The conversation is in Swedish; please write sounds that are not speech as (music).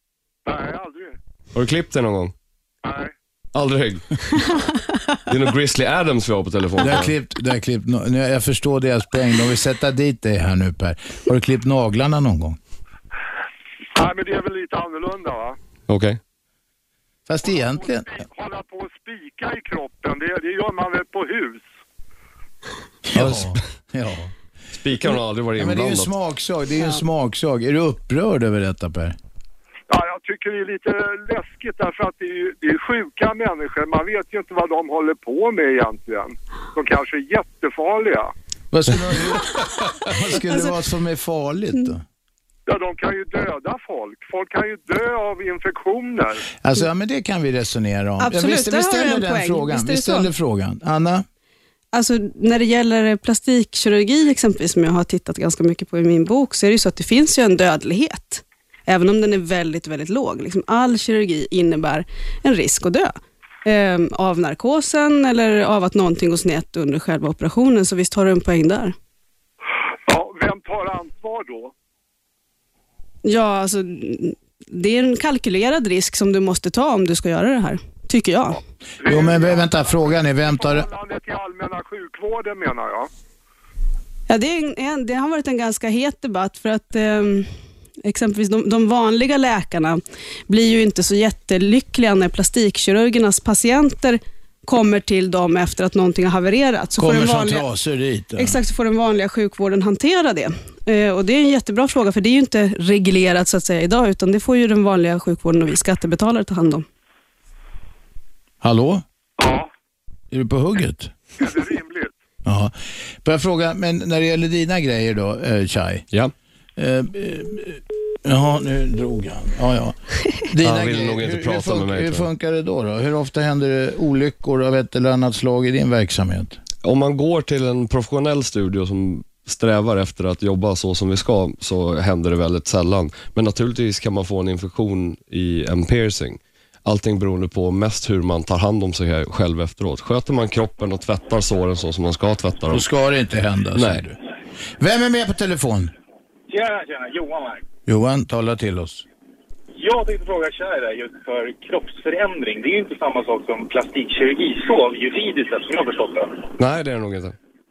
Nej, aldrig. Har du klippt dig någon gång? Nej. (laughs) Aldrig. det är nog Grizzly Adams vi har på telefon. Du har klippt, du har klippt, na- nu- jag förstår deras poäng. De vill sätta dit dig här nu Per. Har du klippt naglarna någon gång? Nej, men det är väl lite annorlunda va? Okej. Fast egentligen, Hålla på och spika i kroppen, det, det gör man väl på hus? ja. ja. Spikar har aldrig varit ja men det är ju en inblandat. smaksak. Det är ju en smaksak. Är du upprörd över detta Per? tycker det är lite läskigt därför att det är, ju- det är sjuka människor. Man vet ju inte vad de håller på med egentligen. De kanske är jättefarliga. Vad skulle, vad skulle Alltså- det vara som är farligt då? Ja, de kan ju döda folk. Folk kan ju dö av infektioner. Alltså, ja, men det kan vi resonera om. Absolut, ja, visst, där vi har du ställer en den poäng. frågan. Visst är vi det så. ställer frågan. Anna? Alltså, när det gäller plastikkirurgi exempelvis, som jag har tittat ganska mycket på i min bok, så är det ju så att det finns ju en dödlighet. Även om den är väldigt, väldigt låg. Liksom all kirurgi innebär en risk att dö. Ehm, av narkosen eller av att någonting går snett under själva operationen, så visst har du en poäng där. Ja, vem tar ansvar då? Ja, alltså, det är en kalkylerad risk som du måste ta om du ska göra det här, tycker jag. Jo, men vä- vänta, frågan är vem tar... Förhållandet till allmänna sjukvården menar jag. Ja, det, är en- en, det har varit en ganska het debatt för att ehm, exempelvis de, de vanliga läkarna blir ju inte så jättelyckliga när plastikkirurgernas patienter kommer till dem efter att någonting har havererat. Så får Kommer den som vanliga- trasor dit. ja. Exakt, så får den vanliga sjukvården hantera det. Eh, och Det är en jättebra fråga, för det är ju inte reglerat så att säga idag, utan det får ju den vanliga sjukvården och vi skattebetalare ta hand om. Hallå? Ja, Är du på hugget? är det rimligt? Ja. Får jag fråga, men när det gäller dina grejer då, eh, Chai? Ja. Eh, eh, Jaha, nu drog han. Ja, (laughs) ja. Han vill grejer, nog inte hur, prata hur med mig, Hur tror jag. funkar det då, då? Hur ofta händer det olyckor av ett eller annat slag i din verksamhet? Om man går till en professionell studio som strävar efter att jobba så som vi ska, så händer det väldigt sällan. Men naturligtvis kan man få en infektion i en piercing. Allting beroende på mest hur man tar hand om sig själv efteråt. Sköter man kroppen och tvättar såren så som man ska tvätta dem. Då ska det inte hända, säger Nej. du. Vem är med på telefon? Tjena, tjena. Johan här. Johan, tala till oss. Jag tänkte fråga kära dig just för kroppsförändring. Det är ju inte samma sak som plastikkirurgi så juridiskt sett som jag har förstått det. Nej, det är det nog inte.